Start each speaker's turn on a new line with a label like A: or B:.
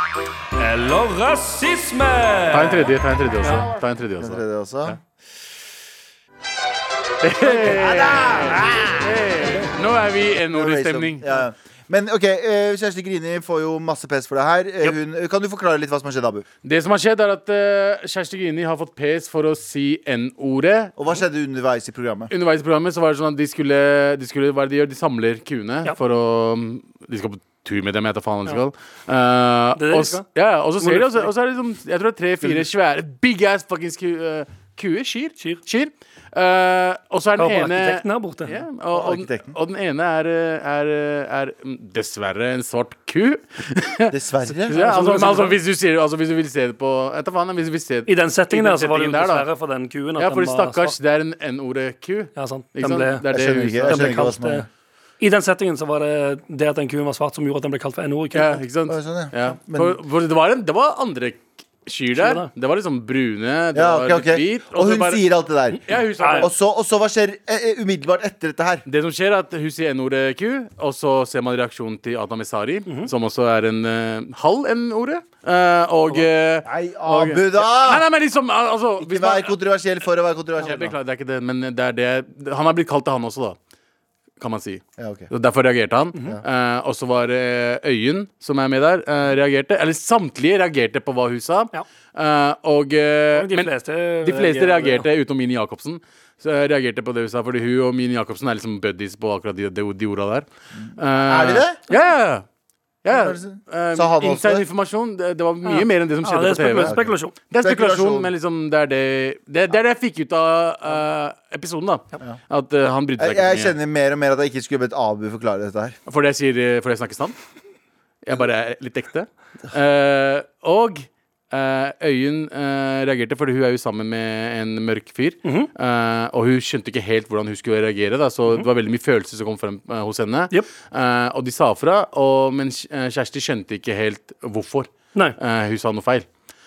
A: Eller rasisme
B: Ta en tredje, ta en tredje også. Ta en tredje
C: Den
B: også.
C: tredje også.
B: Nå er vi i N-ordet-stemning.
C: liksom- Ja, ja. Men OK, eh, Kjersti Grini får jo masse pes for det her. Eh, Hun, kan du forklare litt hva som har skjedd, Abu?
B: Det som har skjedd, er at eh, Kjersti Grini har fått pes for å si N-ordet.
C: Og hva skjedde underveis i programmet?
B: Underveis i programmet så var det sånn at de skulle, de skulle Hva er det de gjør? De samler kuene
A: Ja.
B: for å mm, De skal på tur med dem, jeg vet da faen hva de skal. Eh,
A: Det er det de
B: og s-
A: skal.
B: ja, og så
A: Hvor
B: ser de, og så,
A: er-
B: og så er det liksom Jeg tror det er tre-fire svære big ass fuckings ku, eh, Kuer? Kyr?
A: Kyr.
B: Eh, og så er den
A: Hør på
B: ene
A: arkitekten her borte.
B: Ja, og, og, den-
C: Arkitekten.
B: og den ene er, eh, er, er mm, dessverre en svart ku.
C: Dessverre.
B: Ja, altså, men altså, hvis, du sier, altså, hvis du vil se det på Jeg vet da faen, hvis du vil se
A: I den settingen der så var det jo
B: settingen der, da.
A: dessverre for den kuen at
B: Ja, fordi
A: den var
B: stakkars,
A: svart.
B: det er en n-ordet ku.
A: Ja, sant.
B: Ikke
A: Den
B: sant?
A: ble,
B: Det
C: Jeg
B: er det
C: skjønner
B: huset.
C: ikke. Jeg
A: den ble
C: skjønner ikke hva
A: kalt
C: som er
A: eh, I den settingen så var det det at den kuen var svart som gjorde at den ble kalt for NO-ku.
B: Ja, ikke sant?
C: Å, sånn, ja.
B: ja.
C: Men-
B: for, for det, var en, det var andre k- kyr der.
A: da.
B: Det var liksom brune, det
C: Ja,
B: var
C: ok, ok.
B: litt hvit.
C: Og
B: så
C: hun
B: bare-
C: sier alt det der.
B: ja, hun sa det.
C: Og så, og så hva skjer eh, eh, umiddelbart etter dette her?
B: Det som skjer, er at hun sier n-ordet ku, og så ser man reaksjonen til Adam Esari,
A: Mhm.
B: som også er en eh, halv n-ordet. Eh, og eh,
C: Nei,
B: og-
C: Abu,
B: Nei,
C: da!
B: nei, men liksom al- altså, hvis
C: Ikke vær
B: man,
C: kontroversiell for å være
B: Jeg
C: kontroversiell. da.
B: Beklager, det er ikke det, men det er det Han har blitt kalt det, han også, da. Kan man si.
C: Ja, ok.
B: Og Derfor reagerte han.
C: Mhm.
B: Eh, og så var det Øyen, som er med der, eh, reagerte. Eller samtlige reagerte på hva hun sa.
A: Ja.
B: Eh, og eh,
A: De fleste,
B: de fleste
A: reagerer.
B: reagerte, utenom Mini Jacobsen. Så jeg reagerte på det hun sa, fordi hun og Mini Jacobsen er liksom buddies på akkurat de, de, de orda der. Eh,
C: Er de det?
B: Ja, ja, ja. ja.
C: Hva er det som- Sa han
B: Uh,
C: også
B: Intern
C: det?
B: informasjon. Det, det var mye
A: Ja.
B: mer enn det som
A: Ja,
B: skjedde
A: det er
B: på TV.
A: spekul- spekulasjon.
B: Det er spekulasjon,
C: Spekulasjon.
B: men liksom det er det, det, det, er det jeg fikk ut av eh, episoden, da. At eh, han brydde seg
C: Jeg,
B: ikke
C: jeg
B: så mye.
C: kjenner mer og mer at jeg ikke skulle bedt Abu forklare dette her.
B: Fordi jeg, sier, eh, fordi jeg snakker sant. Jeg bare er litt ekte. Eh, og eh, Øyunn eh, reagerte, fordi hun er jo sammen med en mørk fyr. Eh, og hun skjønte ikke helt hvordan hun skulle reagere, da, så det var veldig mye følelser som kom frem eh, hos henne.
A: Jep.
B: Eh, og de sa fra, og, men eh, Kjersti skjønte ikke helt hvorfor
A: Nei.
B: eh, hun sa noe feil.